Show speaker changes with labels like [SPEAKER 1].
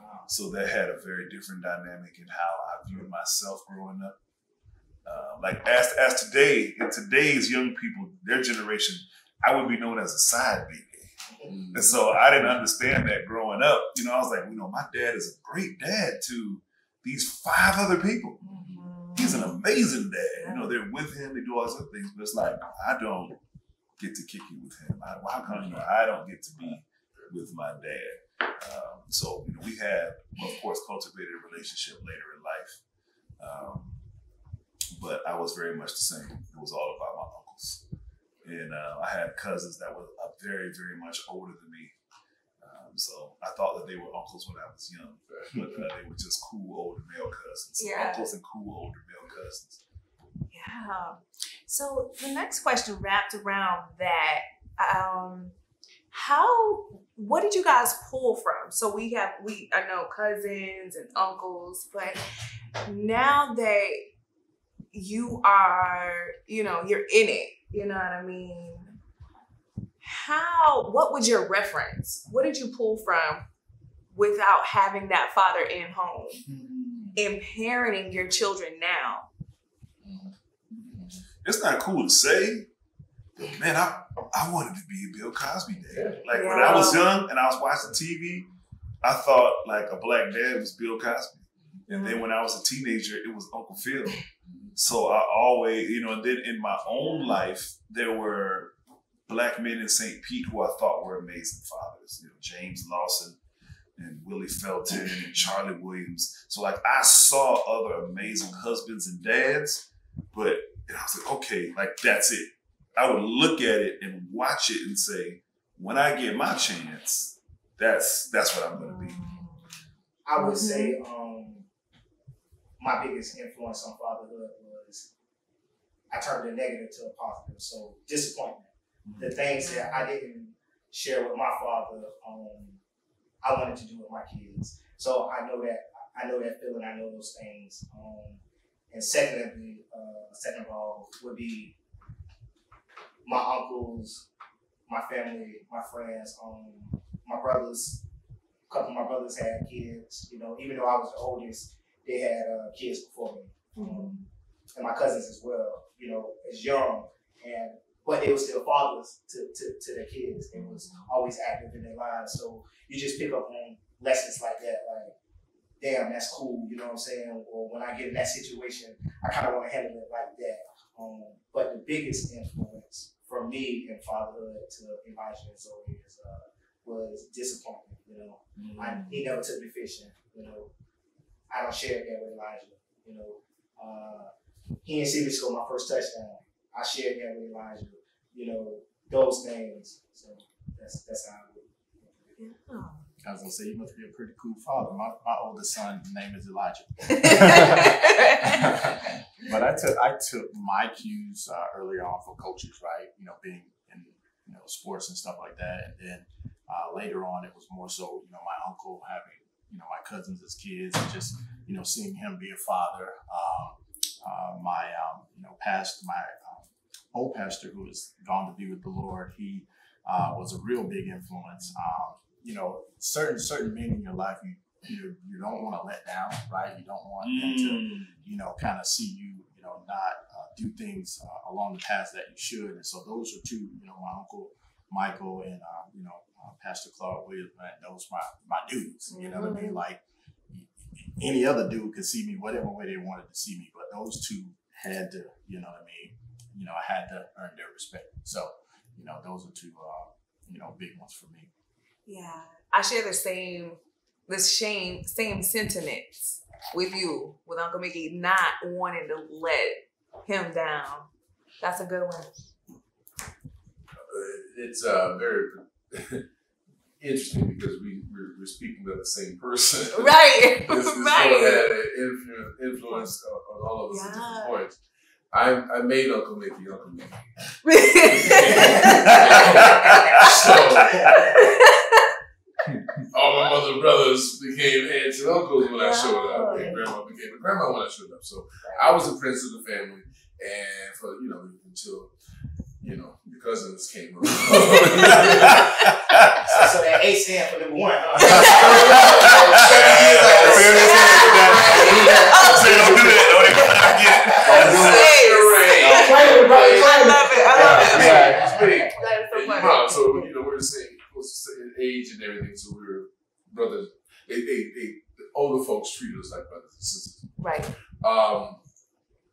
[SPEAKER 1] So that had a very different dynamic in how I viewed myself growing up. Uh, like as as today, in today's young people, their generation, I would be known as a side baby. And so I didn't understand that growing up. You know, I was like, you know, my dad is a great dad to these five other people. He's an amazing dad. You know, they're with him, they do all these other things, but it's like, I don't get to kick it with him. I, how come, you know, I don't get to be with my dad? Um, so, you know, we have, of course, cultivated a relationship later in life. Um, but I was very much the same. It was all about my uncles. And uh, I had cousins that were uh, very, very much older than me. Um, so I thought that they were uncles when I was young, but uh, they were just cool older male cousins. So
[SPEAKER 2] Yeah.
[SPEAKER 1] Uncles and cool older male cousins.
[SPEAKER 2] Yeah. So the next question wrapped around that. Um, how what did you guys pull from? So we have we I know cousins and uncles, but now that you are, you know, you're in it, you know what I mean? How what was your reference? What did you pull from without having that father in home mm-hmm. and parenting your children now? Mm-hmm.
[SPEAKER 1] It's not cool to say, but man, I I wanted to be a Bill Cosby dad. Like when I was young and I was watching TV, I thought like a black dad was Bill Cosby. And then mm-hmm. when I was a teenager, it was Uncle Phil. So I always, you know, and then in my own life, there were black men in St. Pete who I thought were amazing fathers. You know, James Lawson and Willie Felton and Charlie Williams. So like I saw other amazing husbands and dads, but I was like, okay, like that's it. I would look at it and watch it and say, when I get my chance, that's that's what I'm gonna be.
[SPEAKER 3] I would say um, my biggest influence on fatherhood I turned the negative to a positive. So disappointment. The things that I didn't share with my father, um, I wanted to do with my kids. So I know that I know that feeling. I know those things. Um, and secondly, uh, second of all, would be my uncles, my family, my friends, um, my brothers. A couple of my brothers had kids. You know, even though I was the oldest, they had uh, kids before me, um, and my cousins as well. You know, as young, and but they were still fathers to, to, to their kids. They was always active in their lives. So you just pick up on lessons like that, like, damn, that's cool, you know what I'm saying? Or when I get in that situation, I kind of want to handle it like that. Um, but the biggest influence from me in fatherhood to Elijah and Zoe is, uh, was disappointment, you know. Mm-hmm. I, he never took me fishing, you know. I don't share that with Elijah, you know. Uh, he didn't see me score my first touchdown. I shared that with Elijah, you know, those things. So that's that's how I would.
[SPEAKER 4] Yeah. I was gonna say you must be a pretty cool father. My my oldest son name is Elijah. but I took I took my cues uh, early on from coaches, right? You know, being in you know sports and stuff like that, and then uh, later on it was more so you know my uncle having you know my cousins as kids and just you know seeing him be a father. Um, uh, my um, you know past my um, old pastor who has gone to be with the Lord, he uh, was a real big influence. Um, you know, certain certain men in your life you you, you don't want to let down, right? You don't want mm. them to mm. you know kind of see you you know not uh, do things uh, along the path that you should. And so those are two, you know, my uncle Michael and uh, you know uh, Pastor Claude Williams, man, those my my dudes. You know mm-hmm. what I mean? Mm-hmm. Like any other dude could see me whatever way they wanted to see me, but those two had to, you know what I mean? You know, I had to earn their respect. So, you know, those are two, uh, you know, big ones for me.
[SPEAKER 2] Yeah, I share the same, the same, same sentiments with you, with Uncle Mickey, not wanting to let him down. That's a good one.
[SPEAKER 5] It's uh, very interesting because we we're, we're, speaking about the same person.
[SPEAKER 2] Right.
[SPEAKER 5] this, this right. had an influence, influence on, on, all of us yeah. at different points. I, I made Uncle Mickey Uncle Mickey. so all my mother brothers became aunts and uncles when I showed up, and grandma became a grandma when I showed up. So I was the prince of the family, and for you know until you know, cousins came up. so,
[SPEAKER 3] so that A stand for number one. Huh?
[SPEAKER 2] I love it. I love it. Yeah, it's big.
[SPEAKER 5] So So, you know, we're the same, same age and everything. So we were brothers. They, they, they, the older folks treat us like brothers and sisters.
[SPEAKER 2] Right.
[SPEAKER 5] Um,